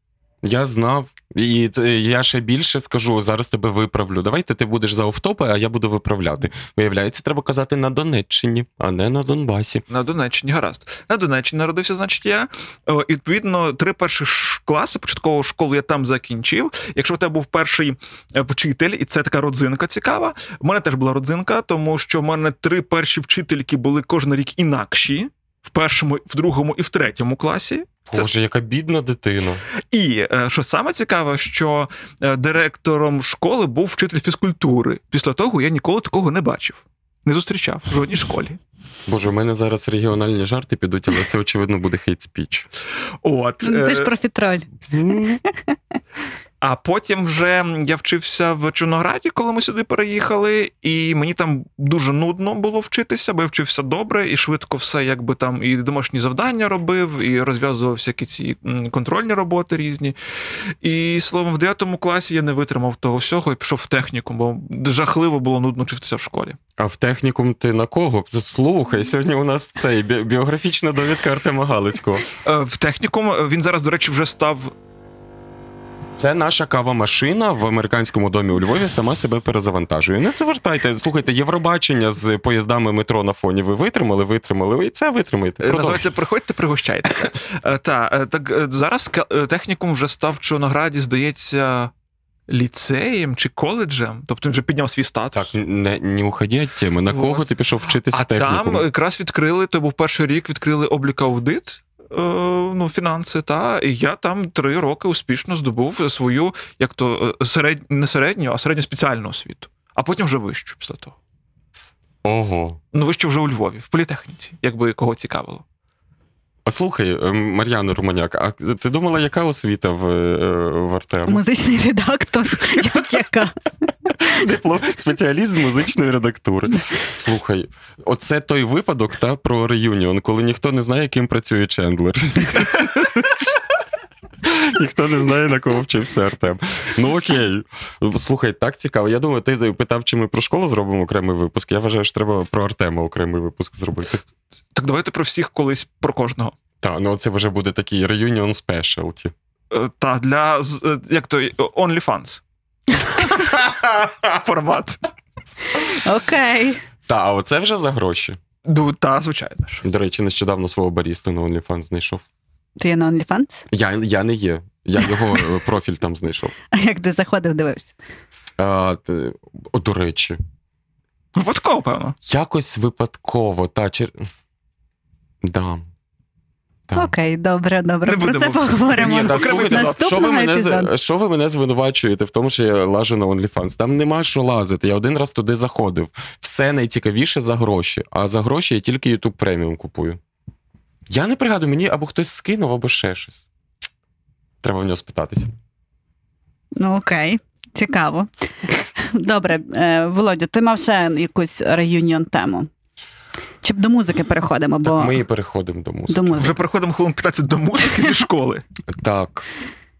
Я знав. І я ще більше скажу, зараз тебе виправлю. Давайте ти будеш за офтопи, а я буду виправляти. Виявляється, треба казати на Донеччині, а не на Донбасі. На Донеччині, гаразд. На Донеччині народився, значить, я. О, відповідно, три перші класи початкову школу я там закінчив. Якщо в тебе був перший е, вчитель, і це така родзинка цікава. В мене теж була родзинка, тому що в мене три перші вчительки були кожен рік інакші. В першому, в другому і в третьому класі. Це Боже, яка бідна дитина. І е, що саме цікаве, що е, директором школи був вчитель фізкультури. Після того я ніколи такого не бачив, не зустрічав в жодній школі. Боже, у мене зараз регіональні жарти підуть, але це очевидно буде хейт спіч. От Ну, Ти ж е, профітроль. А потім вже я вчився в Чорнограді, коли ми сюди переїхали, і мені там дуже нудно було вчитися, бо я вчився добре і швидко все, якби там і домашні завдання робив, і розв'язував всякі ці контрольні роботи різні. І словом, в 9 класі я не витримав того всього і пішов в техніку, бо жахливо було нудно вчитися в школі. А в технікум ти на кого? Слухай, сьогодні у нас цей бі- біографічна довідка Артема Галицького. Е, В технікум е, він зараз, до речі, вже став Це наша кава-машина в американському домі у Львові сама себе перезавантажує. Не завертайте. Слухайте, Євробачення з поїздами метро на фоні. Ви витримали, витримали. Ви і це витримаєте. Е, Називається Приходьте, пригощайтеся. Е, Та, е, так зараз технікум вже став Чорнограді, здається, ліцеєм чи коледжем. Тобто він вже підняв свій статус. Так, не, не уходи від теми. На кого ти пішов вчитися а в технікумі? там якраз відкрили, то був перший рік, відкрили облік аудит. Е, Ну, фінанси, та і я там три роки успішно здобув свою, як то е, серед... не середню, а середню спеціальну освіту. А потім вже вищу після того. Ого. Ну, вище вже у Львові, в політехніці, якби кого цікавило. А слухай, е, Мар'яна Романяк, а ти думала, яка освіта в, в Артема? Музичний редактор. Як яка? Диплом спеціаліст з музичної редактури. Слухай, оце той випадок та про реюніон, коли ніхто не знає, ким працює Чендлер. Ніхто не знає, на кого вчився Артем. Ну окей. Слухай, так цікаво. Я думаю, ти питав, чи ми про школу зробимо окремий випуск. Я вважаю, що треба про Артема окремий випуск зробити. Так давайте про всіх колись про кожного. Так, ну це вже буде такий реюніон спешалті. Е, Та для е, як то OnlyFans. Формат. Окей. Та, а оце вже за гроші. Ну, та, звичайно ж. До речі, нещодавно свого барісту на OnlyFans знайшов. Ти є на OnlyFans? Я, я не є. Я його е, профіль там знайшов. А як ти заходив, дивився? А, т- о, до речі, Випадково, певно. якось випадково, та чер... Да. Окей, добре, добре. Не Про це поговоримо. Ні, та, слухайте, що, ви мене, з- що ви мене звинувачуєте в тому, що я лажу на OnlyFans? Там нема що лазити. Я один раз туди заходив. Все найцікавіше за гроші. А за гроші я тільки YouTube преміум купую. Я не пригадую, мені або хтось скинув, або ще щось. Треба в нього спитатися. Ну окей, цікаво. Добре, е, Володю, ти мав ще якусь реюніон тему. Чи до музики переходимо? Бо Так, ми і переходимо до музики. до музики. Вже переходимо хвилин 15 до музики зі школи. Так.